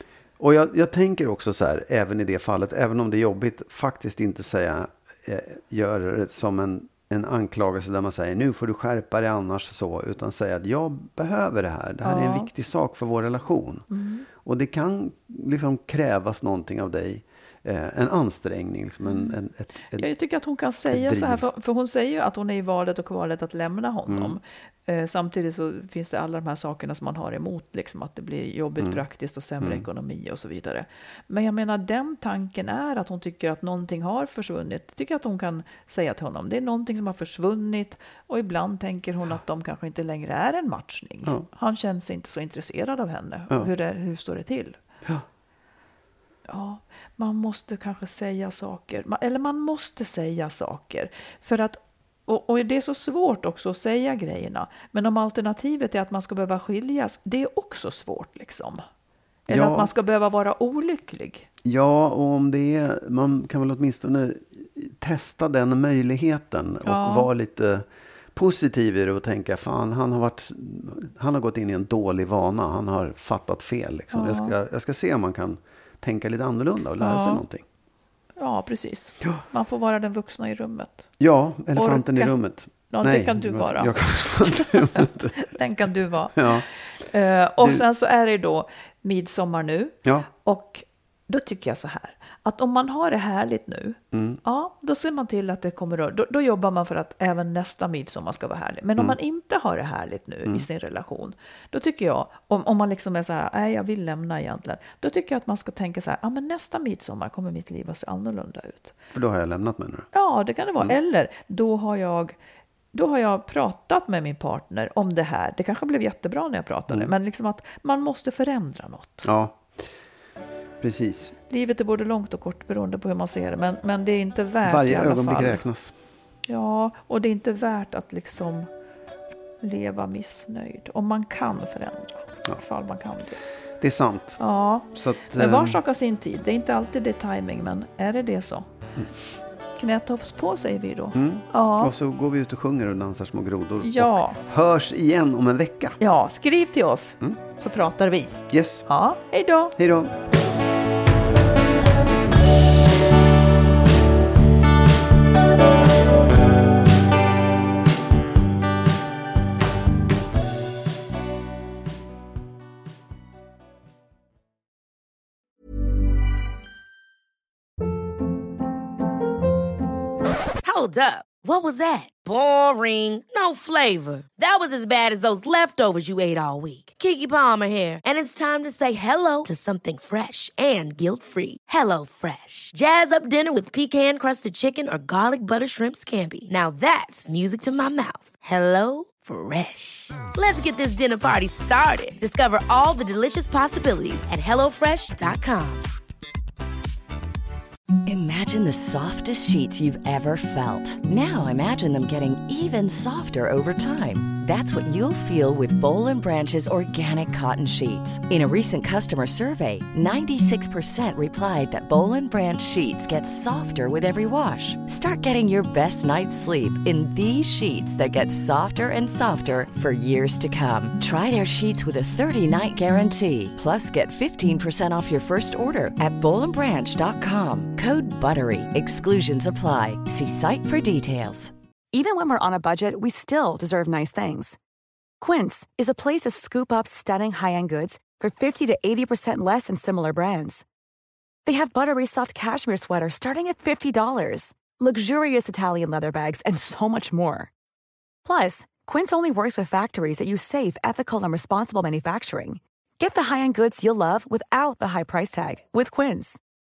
Och jag, jag tänker också så här, även i det fallet, även om det är jobbigt, faktiskt inte säga, eh, göra det som en, en anklagelse där man säger nu får du skärpa dig annars så, utan säga att jag behöver det här. Det här är Ja. en viktig sak för vår relation. Och det kan liksom krävas någonting av dig, eh, en ansträngning, liksom en, en, ett, ett, Jag tycker att hon kan säga så här, för, för hon säger ju att hon är i valet och kvalet att lämna honom. Mm. Eh, samtidigt så finns det alla de här sakerna som man har emot, liksom att det blir jobbigt Mm. praktiskt och sämre ekonomi och så vidare. Men jag menar, den tanken är att hon tycker att någonting har försvunnit. Tycker att hon kan säga till honom, det är någonting som har försvunnit och ibland tänker hon att de kanske inte längre är en matchning. Ja. Han känns inte så intresserad av henne. Ja. Hur, det, hur står det till? Ja. Ja, man måste kanske säga saker. Eller man måste säga saker. För att Och, och det är så svårt också att säga grejerna. Men om alternativet är att man ska behöva skiljas, det är också svårt liksom. Eller Ja. att man ska behöva vara olycklig. Ja, och om det är, man kan väl åtminstone testa den möjligheten och Ja. vara lite positiv i det och tänka, fan han har, varit, han har gått in i en dålig vana, han har fattat fel. Liksom. Jag, ska, jag ska se om man kan tänka lite annorlunda och lära sig Ja. någonting. Ja, precis. Man får vara den vuxna i rummet. Ja, elefanten i Orka. rummet. Ja, det kan du vara. Jag kan i. Den kan du vara. Ja. Eh, och Du- sen så är det då midsommar nu. Ja. Och då tycker jag så här, att om man har det härligt nu, Mm. ja, då ser man till att det kommer att, då, då jobbar man för att även nästa midsommar ska vara härlig. Men om Mm. man inte har det härligt nu i sin relation, då tycker jag, om, om man liksom är så här, nej jag vill lämna egentligen, då tycker jag att man ska tänka så här, ja men nästa midsommar kommer mitt liv att se annorlunda ut. För då har jag lämnat mig nu. Ja, det kan det vara. Mm. Eller då har jag då har jag pratat med min partner om det här. Det kanske blev jättebra när jag pratade, Mm. men liksom att man måste förändra något. Ja, precis. Livet är både långt och kort beroende på hur man ser det, men, men det är inte värt i Varje alla ögonblick fall. räknas. Ja, och det är inte värt att liksom leva missnöjd. Om man kan förändra, Ja. ifall man kan det. Det är sant. Ja, att, men var eh, sak har sin tid. Det är inte alltid det timing, men är det det så? Knätofs på säger vi då. Mm. Ja. Och så går vi ut och sjunger och dansar små grodor. Ja. Och hörs igen om en vecka. Ja, skriv till oss Mm. så pratar vi. Yes. Ja, hej då! Hej då. Hold up. What was that? Boring. No flavor. That was as bad as those leftovers you ate all week. Kiki Palmer here, and it's time to say hello to something fresh and guilt-free. Hello Fresh. Jazz up dinner with pecan-crusted chicken or garlic butter shrimp scampi. Now that's music to my mouth. Hello Fresh. Let's get this dinner party started. Discover all the delicious possibilities at hellofresh.com. Imagine the softest sheets you've ever felt. Now imagine them getting even softer over time. That's what you'll feel with Bowl and Branch's organic cotton sheets. In a recent customer survey, 96% replied that Bowl and Branch sheets get softer with every wash. Start getting your best night's sleep in these sheets that get softer and softer for years to come. Try their sheets with a 30-night guarantee. Plus, get 15% off your first order at bowlandbranch.com. Code BUTTERY. Exclusions apply. See site for details. Even when we're on a budget, we still deserve nice things. Quince is a place to scoop up stunning high-end goods for 50 to 80% less than similar brands. They have buttery soft cashmere sweaters starting at $50, luxurious Italian leather bags, and so much more. Plus, Quince only works with factories that use safe, ethical, and responsible manufacturing. Get the high-end goods you'll love without the high price tag with Quince.